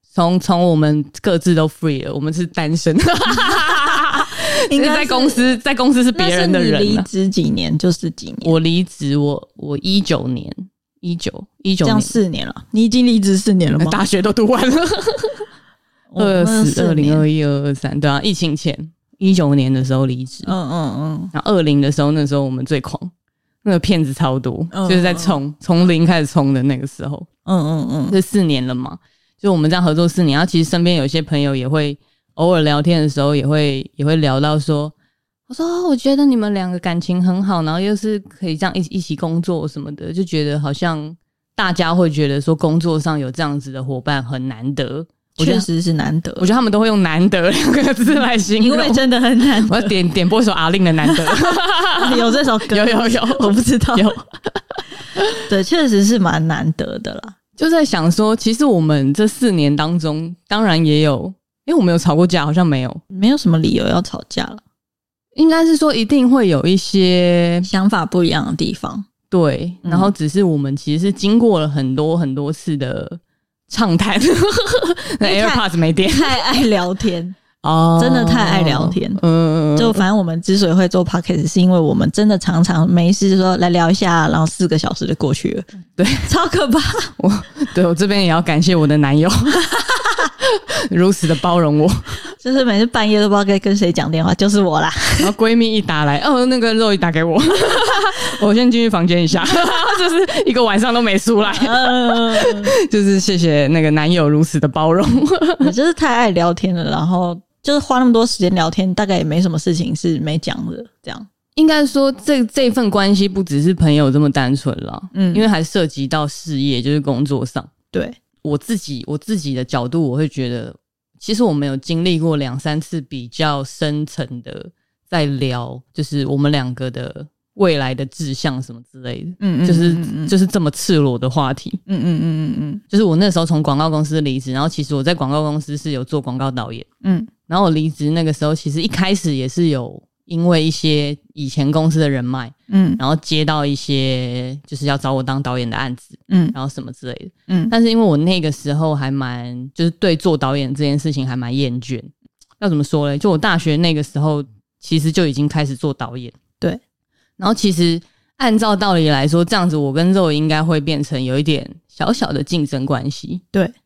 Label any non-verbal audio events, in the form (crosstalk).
从从我们各自都 free 了，我们是 (laughs) 单身，应因为该在是公司，在公司是别人的那是你人、离啊。职几年就是几年，我离职，我我一九年，一九一九这样年四年了。你已经离职四年了吗？呃大学都读完了，我二那十四二零年二一二二三，对啊，疫情前一九年的时候离职，嗯嗯嗯，然后二零的时候那时候我们最狂，那个骗子超多，嗯就是在冲从零开始冲的那个时候，嗯嗯嗯，这四年了嘛，就我们这样合作四年，然后其实身边有一些朋友也会偶尔聊天的时候，也会也会聊到说，我说、哦我觉得你们两个感情很好，然后又是可以这样一起一起工作什么的，就觉得好像大家会觉得说工作上有这样子的伙伴很难得。我觉确得，实是难得我，觉得他们都会用“难得”两个字来形因容为。真的很 (laughs) 难我要点点播一首阿令的《难 (laughs) 得》得有这首歌，有有有我不知道，有，对，确实是蛮难得的啦。就在想说，其实我们这四年当中，当然也有，因为我们有吵过架，好像没有，没有什么理由要吵架了，应该是说一定会有一些想法不一样的地方，对，嗯然后只是我们其实是经过了很多很多次的 (laughs) 畅谈，那因为太 AirPods 没 (laughs) 电太爱聊天。哦哦 (laughs) 真的太爱聊天嗯，就反正我们之所以会做 podcast，是因为我们真的常常没事就说来聊一下，然后四个小时就过去了，对， (laughs) 超可怕。嗯对我这边也要感谢我的男友， (laughs) 如此的包容我。就是每次半夜都不知道该跟谁讲电话，就是我啦。然后闺蜜一打来，哦，那个肉一打给我， (laughs) 我先进去房间一下， (laughs) 就是一个晚上都没出来， (laughs) 嗯，就是谢谢那个男友如此的包容。我 (laughs) 就是太爱聊天了，然后就是花那么多时间聊天，大概也没什么事情是没讲的，这样。 (laughs) 应该说这这份关系不只是朋友这么单纯了，嗯因为还涉及到事业，就是工作上。对，我自己我自己的角度，我会觉得，其实我们有经历过两三次比较深层的在聊，就是我们两个的未来的志向什么之类的，嗯就是嗯就是这么赤裸的话题。嗯嗯嗯就是我那时候从广告公司离职，然后其实我在广告公司是有做广告导演，嗯然后我离职那个时候，其实一开始也是有因为一些以前公司的人脉，嗯然后接到一些就是要找我当导演的案子，嗯然后什么之类的。嗯但是因为我那个时候还蛮，就是对做导演这件事情还蛮厌倦。要怎么说嘞？就我大学那个时候，其实就已经开始做导演。对，然后其实按照道理来说，这样子我跟肉应该会变成有一点小小的竞争关系。对，